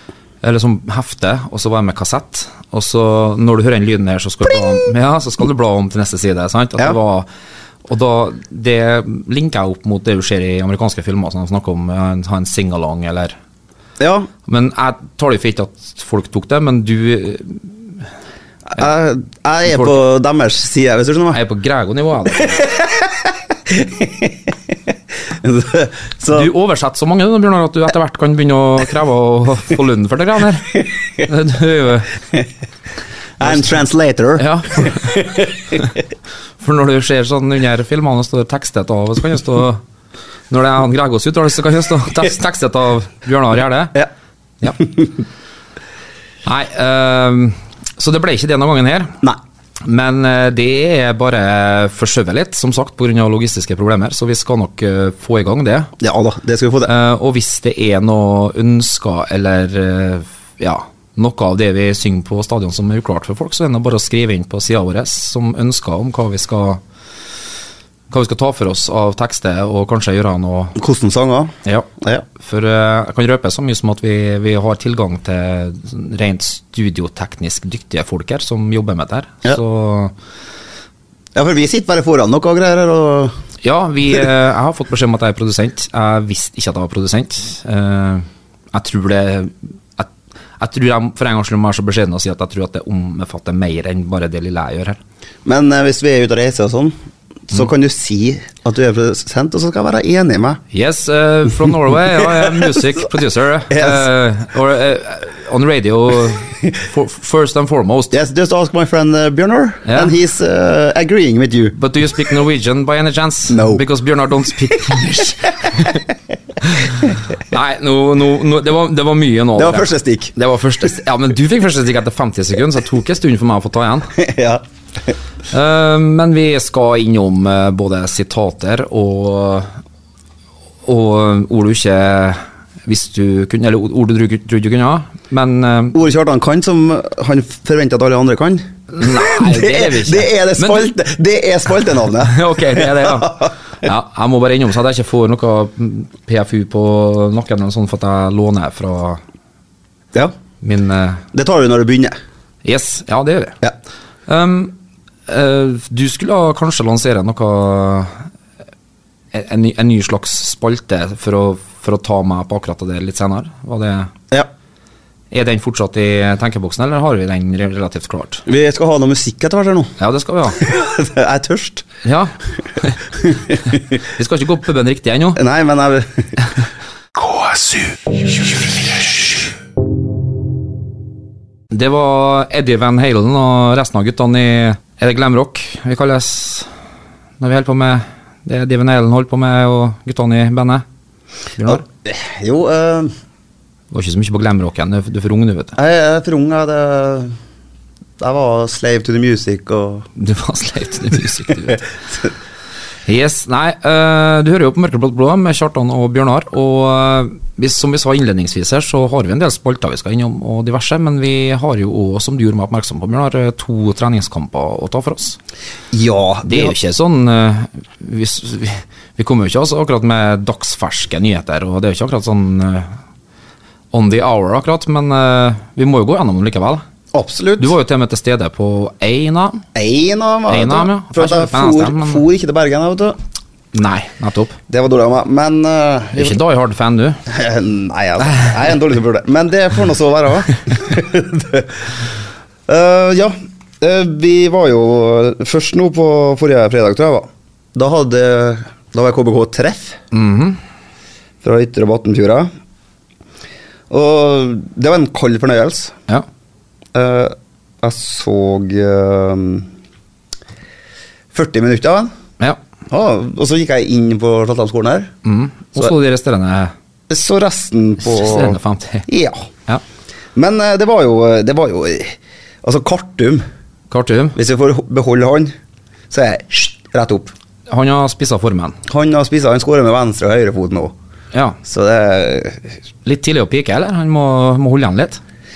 eller sånn hefte, og så var jeg med kassett. Og så når du hører den lyden her, så skal om, ja, så skal du bla om til neste side. Sant? Ja. var, og da, det linker jeg opp mot det du ser i amerikanske filmer, som de snakker om å ha en singalong eller Ja, Men jeg tar det for ikke at folk tok det, men du jeg, jeg er på deres side, hvis du skjønner meg. jeg er på Grego-nivå. Så Du oversetter så mange Bjørnar, at du etter hvert kan begynne å kreve å få lønn for det greiene her. Du er jo en translator. Ja. For når du ser sånn under filmene og står tekstet av, så kan det stå Når det er han Gregos uttalelse, så kan det stå tekstet av Bjørnar Gjerde. Ja. Ja. Nei, um, så det ble ikke det denne gangen her. Nei. Men eh, det er bare forskjøvet litt, som sagt, pga. logistiske problemer, så vi skal nok eh, få i gang det. Ja da, det skal vi få det. Eh, og hvis det er noe ønsker eller ja, noe av det vi synger på stadion som er uklart for folk, så er det bare å skrive inn på sida vår som ønsker om hva vi skal hva vi skal ta for oss av tekster, og kanskje gjøre noe Hvordan sanger? Ja. Ja. For uh, jeg kan røpe så mye som at vi, vi har tilgang til rent studioteknisk dyktige folk her som jobber med det her. Ja. Så Ja, for vi sitter bare foran noe greier her, og Ja, vi, uh, jeg har fått beskjed om at jeg er produsent. Jeg visste ikke at jeg var produsent. Uh, Jeg tror det Jeg, jeg tror jeg for en gangs skyld må være så beskjeden å si at jeg tror at det omfatter mer enn bare det lille jeg gjør her. Men hvis vi er ute og reiser og sånn. Så kan du si at du er produsent, og så skal jeg være enig med. Yes, uh, from Norway. I am music producer. Yes. Uh, or uh, on radio, for, first and foremost. Yes, just ask my friend uh, Bjørnar, yeah. and he's uh, agreeing with you. But do you speak Norwegian by any chance? No. Because Bjørnar don't speak English. Nei, no, no, no, det, var, det var mye nå. Det var første stikk. Det var første Ja, men du fikk første stikk etter 50 sekunder, så det tok en stund for meg å få ta igjen. ja. Eh, men vi skal innom eh, både sitater og Og ord du ikke hvis du kunne Eller ord du trodde du kunne ha, men eh, Ord Kjartan kan som han forventer at alle andre kan. Nei, det er vi ikke. det er det Men- det er spaltenavnet. ok, det er det, ja. ja. Jeg må bare innom så at jeg ikke får noe PFU på nakken eller sånn for at jeg låner fra Ja. Min uh, Det tar vi når du begynner. Yes, ja, det gjør vi. Ja. Um, du skulle kanskje lansere noe en, ny, en ny slags spalte for å, for å ta meg på akkurat det litt senere? Var det, ja. er den fortsatt i tenkeboksen, eller har vi den relativt klart? Vi skal ha noe musikk etter hvert her nå. Ja, det skal vi ha. Jeg er tørst. Ja. vi skal ikke gå på puben riktig ennå. Nei, men jeg KSU 247. Det var Eddie Van Halen og resten av guttene i Er det glamrock vi kalles når vi holder på med det Diven Eilen holder på med, og guttene i bandet? Ja, Jo, uh, Det var ikke så mye på glem-rock igjen du er for ung, du, vet du. jeg er for ung. Jeg, det, jeg var slave to the music og Du var slave to the music, du vet. Yes, nei, uh, du hører jo på Mørkeblått blå med Kjartan og Bjørnar, og uh, som vi sa innledningsvis her, så har vi en del spalter vi skal innom, og diverse, men vi har jo òg, som du gjorde meg oppmerksom på, Bjørnar, eh, to treningskamper å ta for oss. Ja, Det er jo ikke sånn uh, vi, vi, vi kommer jo ikke altså akkurat med dagsferske nyheter, og det er jo ikke akkurat sånn on the hour, akkurat, men vi må jo gå gjennom dem likevel. Absolutt. Du var jo til og med til stede på Eina. Eina, dem, ja. For jeg Jeg er ikke for, men- for ikke til Bergen, vet du. Nei, nettopp. Det var dårlig av meg, men uh, Du er ikke Die Hard-fan, du? Nei, altså, jeg er en dårlig supporter. Men det får nå så være. Det- Eh, ja, uh, vi var jo først nå på forrige fredag, tror jeg var. Da hadde Da var KBK treff Mhm. fra Ytre Batnfjorda. Og det var en kald fornøyelse. Ja. Eh, jeg så uh, 40 minutter ja. Ah, og så gikk jeg inn på Slathamskolen her. Mm. Og Så- så de resterende, Så resten på resterende 50. Ja. Ja. Men uh, det var jo, det var jo eh, Altså, Kartum Kartum, Hvis vi får beholde han, så er jeg rett opp. han har spissa formen. Han har spissa, han skårer med venstre og høyrefot nå. Ja. Så det Litt tidlig å pike, eller? Han må, må holde igjen litt.